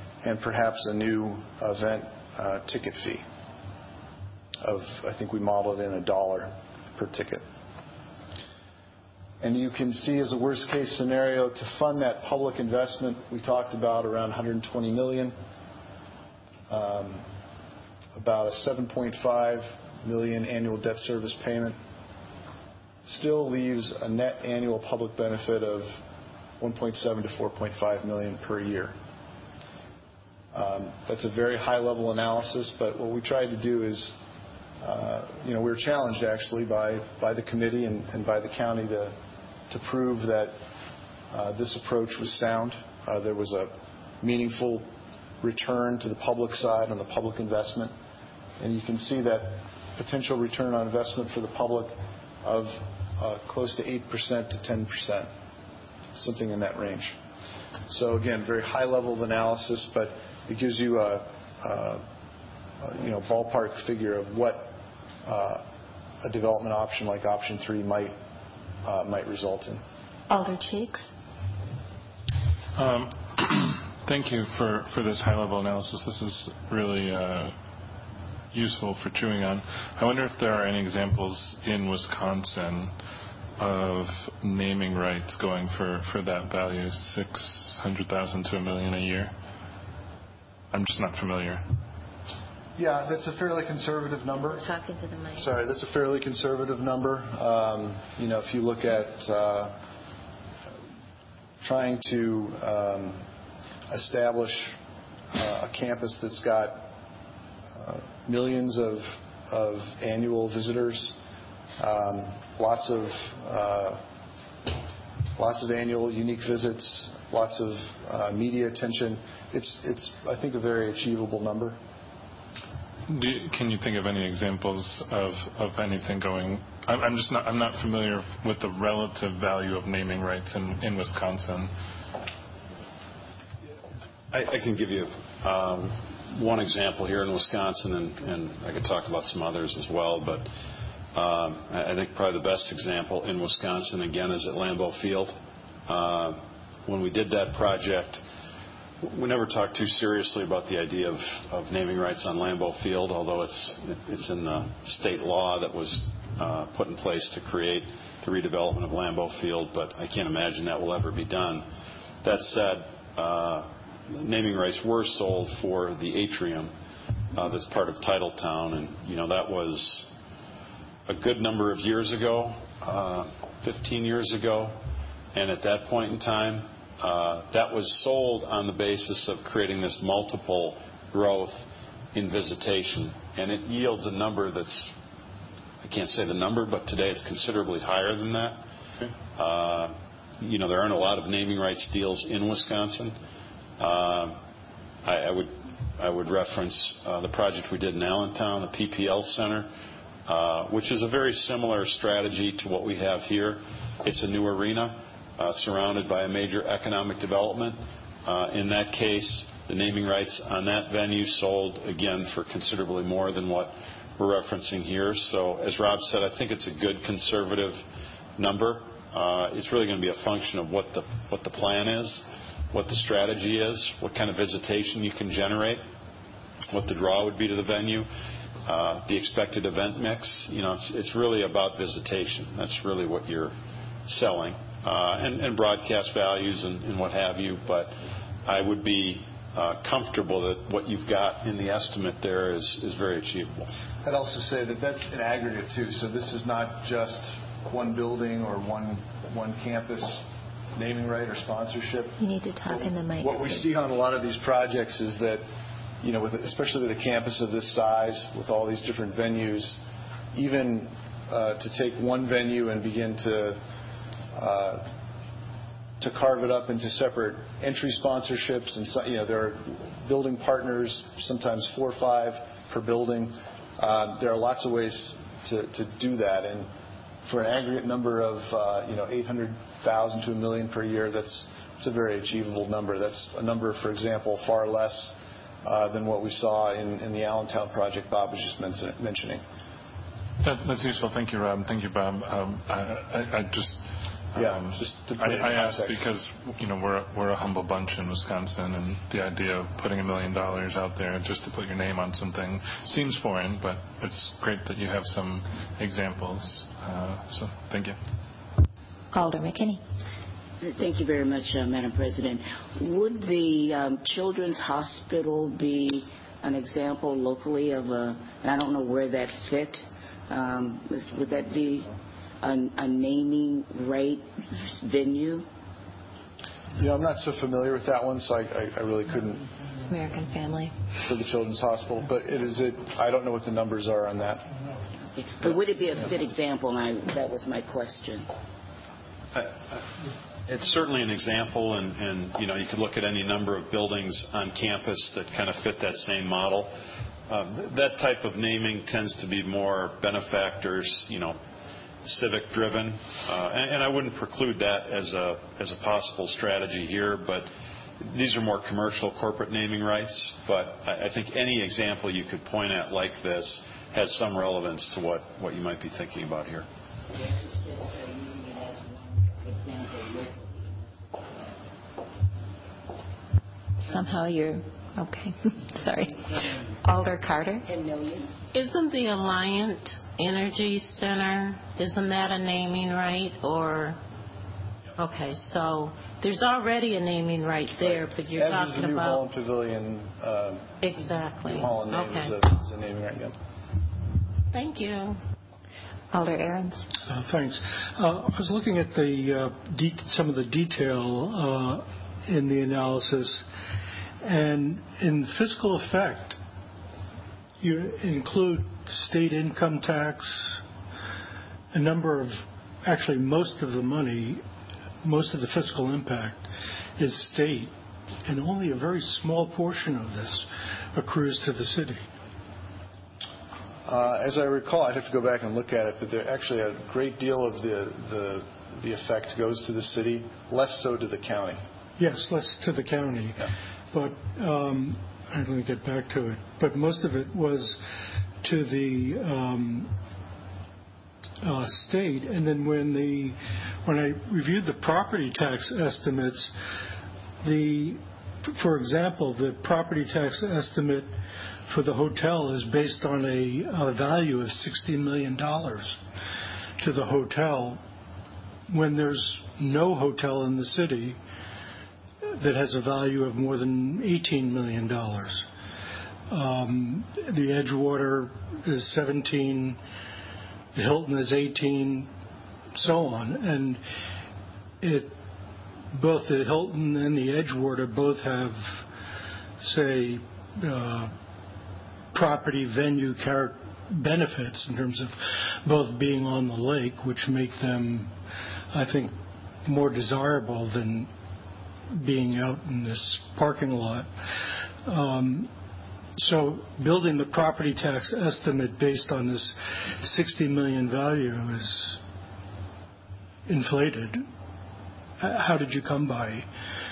and perhaps a new event ticket fee of, I think we modeled in $1 per ticket. And you can see as a worst-case scenario to fund that public investment, we talked about around $120 million. Um, about a 7.5 million annual debt service payment still leaves a net annual public benefit of $1.7 million-$4.5 million per year. Um, that's a very high-level analysis, but what we tried to do is Uh, we were challenged, actually, by the committee and by the county to prove that uh, this approach was sound. Uh, there was a meaningful return to the public side on the public investment. And you can see that potential return on investment for the public of close to eight percent to ten percent, something in that range. So again, very high level of analysis, but it gives you a you know, ballpark figure of what Uh, a development option like option 3 might uh, result in. Alder Cheeks. Um, thank you for this high-level analysis. This is really uh, useful for chewing on. I wonder if there are any examples in Wisconsin of naming rights going for that value, $600,000-$1 million a year. I'm just not familiar. Yeah, that's a fairly conservative number. Talking to the mic. Sorry. That's a fairly conservative number. Um you know, if you look at uh, trying to um, establish uh, a campus that's got uh, millions of annual visitors, um, lots of annual unique visits, lots of media attention, it's, I think, a very achievable number. Can you think of any examples of anything going I'm just not familiar with the relative value of naming rights in Wisconsin. I can give you one example here in Wisconsin, and I could talk about some others as well. But um I think probably the best example in Wisconsin, again, is at Lambeau Field. When we did that project, we never talked too seriously about the idea of naming rights on Lambeau Field, although it's in the state law that was uh, put in place to create the redevelopment of Lambeau Field, but I can't imagine that will ever be done. That said, uh, naming rights were sold for the atrium uh, that's part of Titletown, and you know that was a good number of years ago, 15 years ago. And at that point in time, Uh, that was sold on the basis of creating this multiple growth in visitation. And it yields a number that's, I can't say the number, but today it's considerably higher than that. Okay. Uh, there aren't a lot of naming rights deals in Wisconsin. Uh, I would reference the project we did in Allentown, the PPL Center, which is a very similar strategy to what we have here. It's a new arena Uh, surrounded by a major economic development. Uh, in that case, the naming rights on that venue sold, again, for considerably more than what we're referencing here. So as Rob said, I think it's a good conservative number. Uh, it's really going to be a function of what the plan is, what the strategy is, what kind of visitation you can generate, what the draw would be to the venue, the expected event mix. You know, it's it's really about visitation. That's really what you're selling. Uh, and broadcast values and what have you. But I would be uh, comfortable that what you've got in the estimate there is very achievable. I'd also say that that's an aggregate, too. So this is not just one building or one campus naming right or sponsorship. You need to talk in the mic. What we see on a lot of these projects is that, you know, especially with a campus of this size, with all these different venues, even uh, to take one venue and begin to Uh, carve it up into separate entry sponsorships, and there are building partners, sometimes four or five per building. Um, there are lots of ways to do that. And for an aggregate number of uh, you know, 800,000 to 1 million per year, that's a very achievable number. That's a number, for example, far less uh, than what we saw in the Allentown project Bob was just mentioning. That's useful. Thank you, Rob. Thank you, Bob. Um, Yeah. just I ask because you know, we're a humble bunch in Wisconsin, and the idea of putting a $1 million out there just to put your name on something seems foreign, but it's great that you have some examples. So, thank you. Alder McKinney. Thank you very much, uh, Madam President. Would the um, Children's Hospital be an example locally of a, and I don't know where that fit, um, would that be a, a naming right venue? Yeah, I'm not so familiar with that one, so I, I, I really couldn't. It's American Family. For the Children's Hospital, but it is it. I don't know what the numbers are on that. But would it be a fit example? And I, that was my question. It's certainly an example, and, and you know you could look at any number of buildings on campus that kind of fit that same model. Um, that type of naming tends to be more benefactors, you know, civic driven, uh, and, and I wouldn't preclude that as a as a possible strategy here, but these are more commercial corporate naming rights. But I, I think any example you could point at like this has some relevance to what, what you might be thinking about here. Somehow you're okay. Sorry. Alder Carter. Isn't the Alliant Energy Center, isn't that a naming right or? Okay, so there's already a naming right there, but you're As talking is the New about. Holland Pavilion. Uh, Exactly. New Holland name Okay. is, a, is a naming right. Yep. Thank you. Alder Ahrens. Uh, Thanks. Uh, I was looking at the uh, de- some of the detail uh, in the analysis, and in fiscal effect, you include state income tax, a number of, actually most of the money, most of the fiscal impact is state, and only a very small portion of this accrues to the city. Uh, as I recall, I'd have to go back and look at it, but there actually a great deal of the, the the effect goes to the city, less so to the county. Yes, less to the county. But um, I'm going to get back to it. But most of it was to the um, uh, state. And then when the when I reviewed the property tax estimates, the for example, the property tax estimate for the hotel is based on a, a value of $60 million to the hotel when there's no hotel in the city that has a value of more than $18 million. Um, the Edgewater is 17, the Hilton is 18, so on. And it, both the Hilton and the Edgewater both have, say, uh, property venue benefits in terms of both being on the lake, which make them, I think, more desirable than being out in this parking lot. Um, so building the property tax estimate based on this 60 million value is inflated. How did you come by